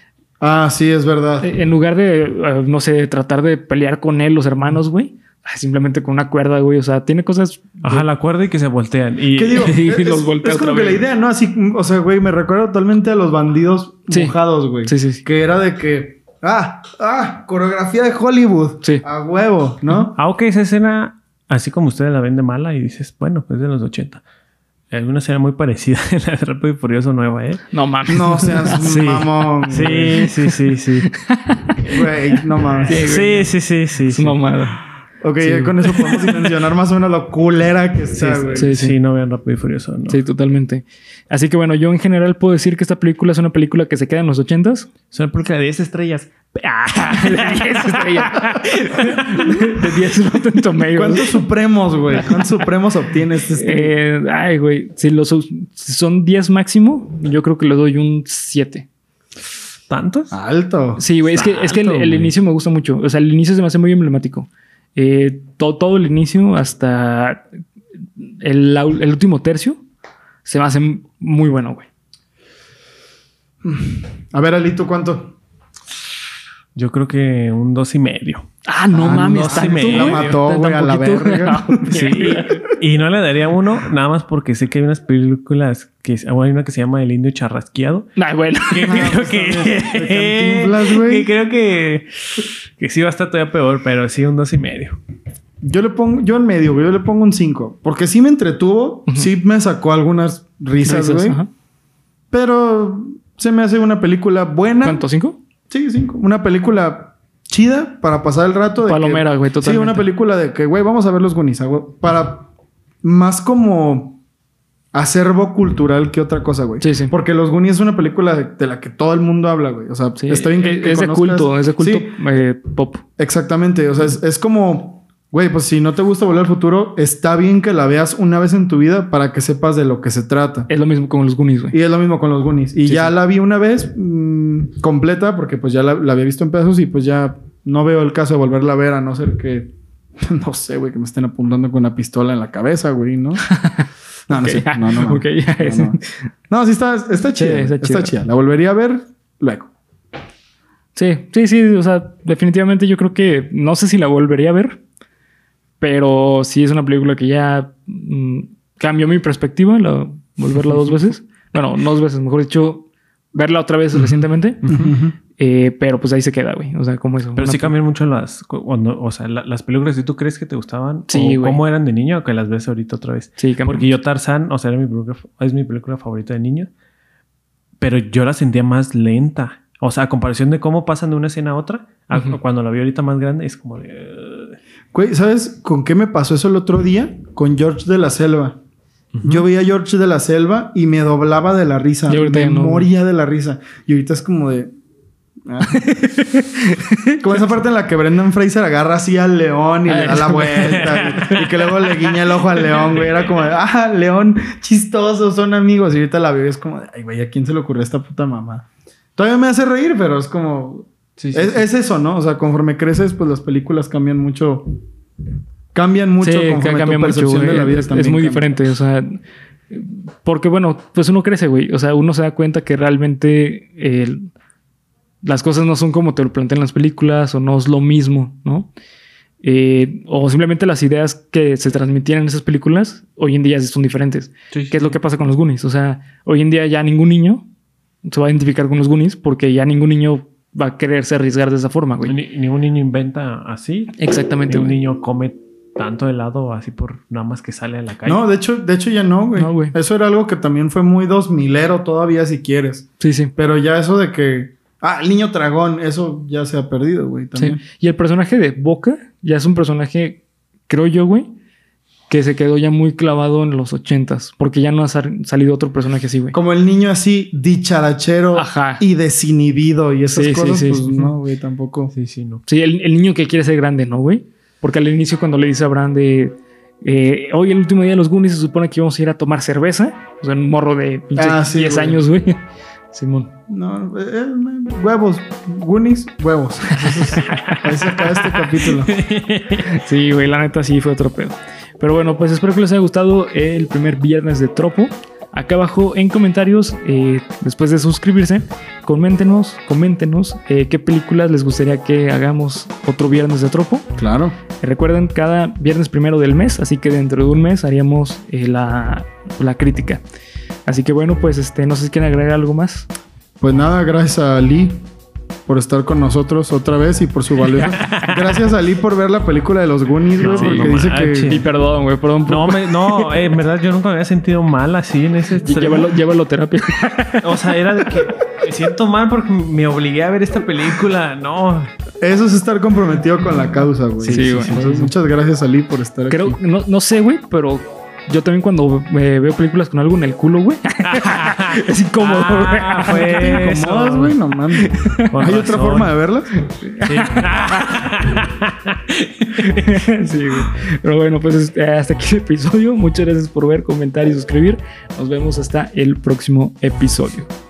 Ah, sí, es verdad. en lugar de, eh, no sé, tratar de pelear con él, los hermanos, güey, ah, simplemente con una cuerda, güey, o sea, tiene cosas. Ajá, la cuerda y que se voltean. Y, ¿Qué digo? Y es, los es voltea como otra que la vez. idea, ¿no? Así, mm, o sea, güey, me recuerda totalmente a los bandidos Sí. mojados, güey. Sí, sí, sí. Que era de que, ah, ah, coreografía de Hollywood. Sí. A huevo, ¿no? Aunque Ah, esa escena, así como ustedes la ven de mala y dices, bueno, pues es de los 80. Hay una escena muy parecida en la de Rápido y Furioso Nueva, ¿eh? No mames. No seas Sí. mamón. Sí, sí, sí, sí. Güey, no mames. Sí, sí, sí, sí. Es Sí, mamada. Ok, Sí, ya güey. con eso podemos mencionar más o menos lo culera que está, güey. sí, sí, sí. sí, no vean Rápido y Furioso, ¿no? Sí, totalmente. Así que bueno, yo en general puedo decir que esta película es una película que se queda en los ochentas. Ah, Son películas de 10 estrellas. De 10 estrellas. De 10 Rotten Tomatoes. ¿Cuántos supremos, güey? ¿Cuántos supremos obtienes este? Eh, ay, güey. Si, los, si son 10 máximo, yo creo que le doy un 7. ¿Tantos? Ah. Alto. Sí, güey, es que, es que el, Salto, el güey. inicio me gusta mucho. O sea, el inicio se me hace muy emblemático. Eh, to- todo el inicio hasta el, au- el último tercio se me hace m- muy bueno, güey. A ver, Alito, ¿cuánto? Yo creo que un dos y medio. Ah, no Ah, mames, no se tanto, me- güey. la mató, Tan- güey, tan a la poquito. Ah, verga. No, Sí. y no le daría uno, nada más porque sé que hay unas películas que ah, bueno, hay una que se llama El Indio Charrasqueado. Nah, bueno. Que Ah, creo pues que. también, de Cantinflas, güey. que creo que. Que sí va a estar todavía peor, pero sí un dos y medio. Yo le pongo, yo en medio, güey, yo le pongo un 5. Porque sí me entretuvo, Ujú. sí me sacó algunas risas, Risas, güey. ajá. Pero se me hace una película buena. ¿Cuánto? ¿Cinco? Sí, cinco. Una película chida para pasar el rato. De Palomera, que- güey, totalmente. Sí, una película de que, güey, vamos a ver los Goonies. ah, güey. Para más como acervo cultural que otra cosa, güey. Sí, sí. Porque los Goonies es una película de, de la que todo el mundo habla, güey. O sea, Sí, está bien que, es, que es de conozcas- culto, es de culto Sí, eh, pop. exactamente. O sea, es, es como, güey, pues si no te gusta Volver al Futuro, está bien que la veas una vez en tu vida para que sepas de lo que se trata. Es lo mismo con los Goonies, güey. Y es lo mismo con los Goonies. Y Sí, ya sí. la vi una vez mm, completa, porque pues ya la, la había visto en pedazos y pues ya no veo el caso de volverla a ver, a no ser que, no sé, güey, que me estén apuntando con una pistola en la cabeza, güey, ¿no? No, no Ok, sé. ya. No, no, no. Ok, ya es- No, no. No, sí está, está chida. güey. está está, chida. chida. La volvería a ver luego. Sí, sí, sí. O sea, definitivamente yo creo que no sé si la volvería a ver, pero sí es una película que ya mm, cambió mi perspectiva, la- volverla dos veces. Bueno, no dos veces, mejor dicho, verla otra vez recientemente. Eh, pero pues ahí se queda, güey. O sea, como eso. Pero Una- sí cambian mucho las. cu- cuando- o sea, la- las películas que tú crees que te gustaban. Sí, o güey. cómo eran de niño o que las ves ahorita otra vez. Sí, cambió. Porque yo Tarzán, o sea, era mi película- es mi película favorita de niño. Pero yo la sentía más lenta. O sea, a comparación de cómo pasan de una escena a otra, a- Ujú. cuando la vi ahorita más grande, es como de. Güey, ¿sabes con qué me pasó eso el otro día? Con George de la Selva. Yo veía a George de la Selva y me doblaba de la risa. Y ahorita Me ya no, güey. moría de la risa. Y ahorita es como de... ah. como esa parte en la que Brendan Fraser agarra así al león y le da la vuelta. güey. y que luego le guiña el ojo al león, güey. Era como de, ah, león, chistoso, son amigos. Y ahorita la veo y es como de, ay, güey, ¿a quién se le ocurrió esta puta mamá? Todavía me hace reír, pero es como... es, es eso, ¿no? O sea, conforme creces, pues las películas cambian mucho. Cambian mucho Sí, ca- conforme cambia tu mucho, percepción güey. de la vida Es, también es muy cambia. diferente, o sea, porque bueno, pues uno crece, güey. O sea, uno se da cuenta que realmente eh, las cosas no son como te lo plantean las películas o no es lo mismo, ¿no? Eh, o simplemente las ideas que se transmitían en esas películas hoy en día son diferentes. ¿Qué es lo que pasa con los Goonies? O sea, hoy en día ya ningún niño se va a identificar con los Goonies porque ya ningún niño va a quererse arriesgar de esa forma, güey. Ni, ningún niño inventa así. Exactamente. Ningún güey. niño come tanto helado así por nada más que sale a la calle. No, de hecho, de hecho ya no, güey. No, güey. Eso era algo que también fue muy dos milero todavía, si quieres. Sí, sí. Pero ya eso de que. Ah, el niño dragón, eso ya se ha perdido, güey. Sí. También. Y el personaje de Boca ya es un personaje, creo yo, güey, que se quedó ya muy clavado en los ochentas, porque ya no ha sal- salido otro personaje así, güey. Como el niño así, dicharachero Ajá. y desinhibido y esas Sí, sí, cosas, sí. pues no, güey, tampoco. Sí, sí, no. Sí, el, el niño que quiere ser grande, ¿no, güey? Porque al inicio cuando le dice a Bran de... eh, hoy el último día de los Goonies se supone que íbamos a ir a tomar cerveza. O sea, un morro de pinche Ah, sí, 10 güey. años, güey. Simón. No, eh, eh, huevos, Goonies, huevos. Ahí se acaba este capítulo. Sí, güey, la neta sí fue otro pedo. Pero bueno, pues espero que les haya gustado el primer viernes de Tropo. Acá abajo en comentarios, eh, después de suscribirse, coméntenos, coméntenos eh, qué películas les gustaría que hagamos otro viernes de Tropo. Eh, Claro. Recuerden, cada viernes primero del mes, así que dentro de un mes haríamos eh, la, la crítica. Así que bueno, pues este, no sé si quieren agregar algo más. Pues nada, gracias a Ali por estar con nosotros otra vez y por su valioso. gracias a Ali por ver la película de los Goonies, güey, Sí, porque no dice manches. que Y perdón, güey, perdón. pues, No, me- no, eh, en verdad yo nunca me había sentido mal así en ese Y extremo. llévalo, llévalo a terapia. O sea, era de que me siento mal porque me obligué a ver esta película. No. eso es estar comprometido con la causa, güey. Sí, güey. Entonces, muchas gracias Ali por estar Creo, aquí. no, no sé, güey, pero yo también cuando eh, veo películas con algo en el culo, güey, es incómodo, güey. Ah, ¿Te fue incomodas, eso. güey? No mames. Con ¿Hay otra razón. forma de verlas? Sí. sí, güey. Pero bueno, pues este, hasta aquí el episodio. Muchas gracias por ver, comentar y suscribir. Nos vemos hasta el próximo episodio.